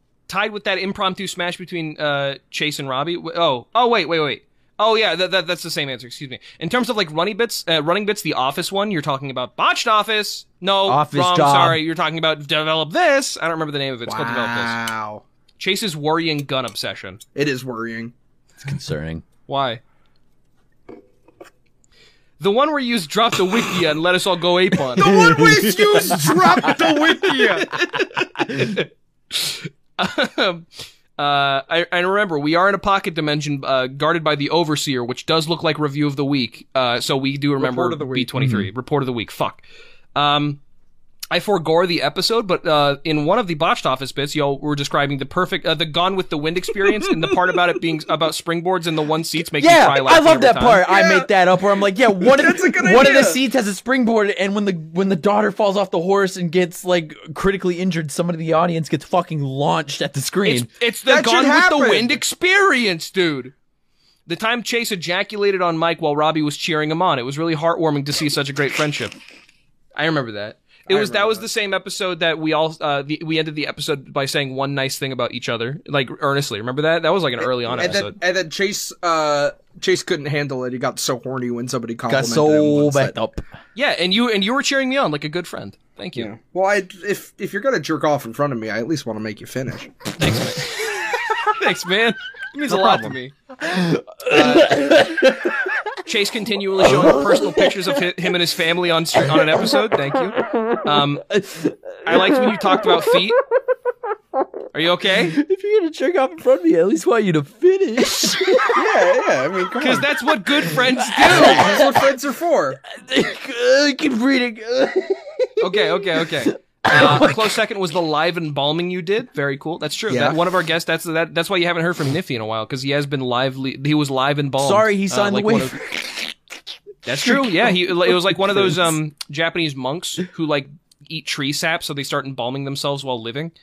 tied with that impromptu smash between uh, Chase and Robbie. W- Oh, oh, wait, wait, wait. Oh yeah, that, that, that's the same answer. Excuse me. In terms of like running bits, uh, running bits, the office one you're talking about botched office. No, Office wrong. job. Sorry, you're talking about develop this. I don't remember the name of it. It's called develop Wow. this. Chase's worrying gun obsession. It is worrying. It's concerning. Why? The one where you just dropped the wiki and let us all go ape on. One waste use dropped the wiki. um, uh, I, and remember, we are in a pocket dimension uh, guarded by the Overseer, which does look like review of the week. Uh, so we do remember Report of the B week. twenty three report of the week. Fuck. Um, I forgore the episode, but uh, in one of the botched office bits, y'all were describing the perfect, uh, the Gone with the Wind experience, and the part about it being about springboards and the one seats making you Yeah, cry. I laughing love every that time. part. I Yeah. made that up where I'm like, yeah, one of That's a the, good one of the idea. seats has a springboard, and when the when the daughter falls off the horse and gets like critically injured, somebody in the audience gets fucking launched at the It's, screen. it's the That should Gone with the happen. Wind experience, dude. The time Chase ejaculated on Mike while Robbie was cheering him on, it was really heartwarming to see such a great friendship. I remember that. It I was that remember was that. the same episode that we all uh, the, we ended the episode by saying one nice thing about each other, like earnestly. Remember that? That was like an early on And then, episode. and then Chase, uh, Chase couldn't handle it. He got so horny when somebody Got complimented him. so once that- backed up. yeah, and you and you were cheering me on like a good friend. Thank you. Yeah. Well, I, if if you're gonna jerk off in front of me, I at least want to make you finish. Thanks, man. It means a lot to me. Uh, Chase continually showing her personal pictures of hi- him and his family on str- on an episode. Thank you. Um, I liked when you talked about feet. Are you okay? If you're gonna jerk off in front of me, I at least want you to finish. yeah, yeah. I mean, come Because on. that's what good friends do. That's what friends are for. Keep reading. Okay, okay, okay. Oh Uh, close second was the live embalming you did. Very cool. That's true. Yeah. That, one of our guests. That's that, That's why you haven't heard from Niffy in a while because he has been lively. He was live embalmed. Sorry, he uh, signed like the one waiver. of- That's true. Yeah, he it was like one of those um Japanese monks who like eat tree sap, so they start embalming themselves while living.